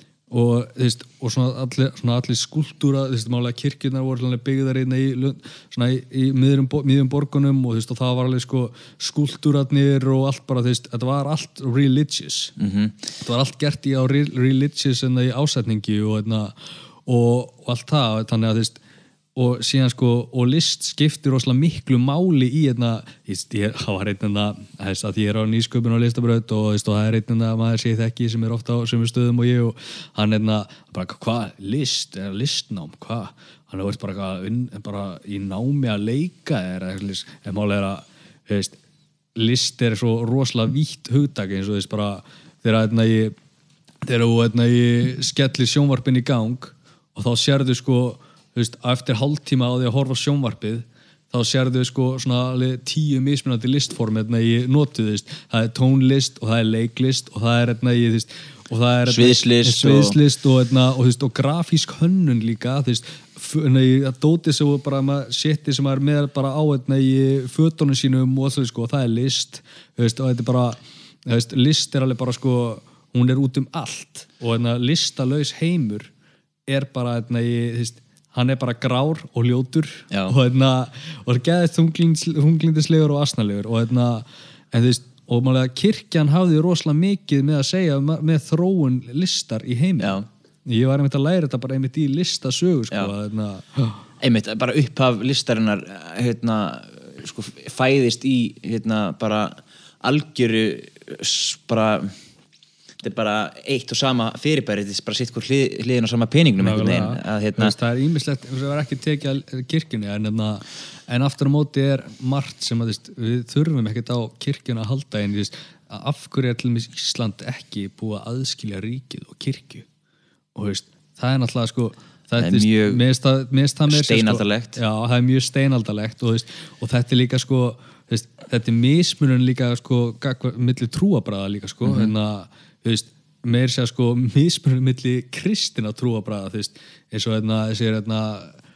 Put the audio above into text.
og, þú veist, og svona allir, allir skúltúra, þú veist, málega kirkjunar voru byggðar inn í, lund- svona í, í miðjum, miðjum borgunum og þú veist, og það var alveg sko skúltúratnir og allt bara, þú veist, þetta var allt religious -hmm. þetta var allt gert í á re religious en það í ásetningi og, hérna, og, og allt það, þannig að þú veist og síðan sko, og list skiptir rosalega miklu máli í hérna, það var hérna að ég er á nýsköpun og listabraut og, það er hérna maður sé þekki sem er ofta á sömu stöðum og ég og hann hérna, hvað, list, er listnám, hvað hann er veist bara, vinn- bara í námi að leika er, er málega er að list er svo rosalega vítt hugtak eins og þess bara þegar hérna ég þegar þú hérna, ég skellir sjónvarpin í gang og þá sérðu sko þú veist, eftir hálftíma á því að horfa sjónvarpið þá sérðu sko svona tíu mismunandi listform hérna í notu, þú veist, það er tónlist og það er leiklist og það er hérna í, þú veist og það er hérna, Sviðslist og- sviðslist og, hérna, og, veist, og grafísk hönnun líka þú veist, f- hérna, dóti sem bara maður sétti sem maður með bara á hérna, í fötunum sínum og allir sko, og það er list þú veist, og þetta er bara þú veist, list er alveg bara sko hún er út um allt. Og hérna, listalaus heimur er bara hérna, í, þú veist, hann er bara grár og ljótur Já. og hérna, og er geðið þunglindislegur og asnalegur og hérna, en þú veist og málega kirkjan hafði rosalega mikið með að segja ma- með þróun listar í Já. ég var einmitt að læra þetta bara einmitt í listasögu sko, hérna, einmitt, bara upphaf listarinnar hérna, sko, fæðist í hérna, bara algjöru bara þetta er bara eitt og sama fyrirbæri þetta er bara sitt hvort hlið, hliðin á sama Nákvæmlega. að, hérna, veist, það er ímislegt sem er ekki tekið að kirkjunni en, en, en aftur á móti er margt sem að þú veist, við þurfum ekkert á kirkjuna að halda en þú veist, að af hverju er til dæmis Ísland ekki búið að aðskilja ríkið og kirkju og þú veist, það er náttúrulega sko Það er mjög það- það meira að segja, steinaldalegt. sko, já, það er mjög steinaldalegt og, og þetta er líka sko þetta er mismunum líka sko, gagva- milli trúabræða líka sko, Mhm. en að þú veist, meir sér sko mismunum milli kristina trúabræða þú veist, eins og hérna, þessi hérna,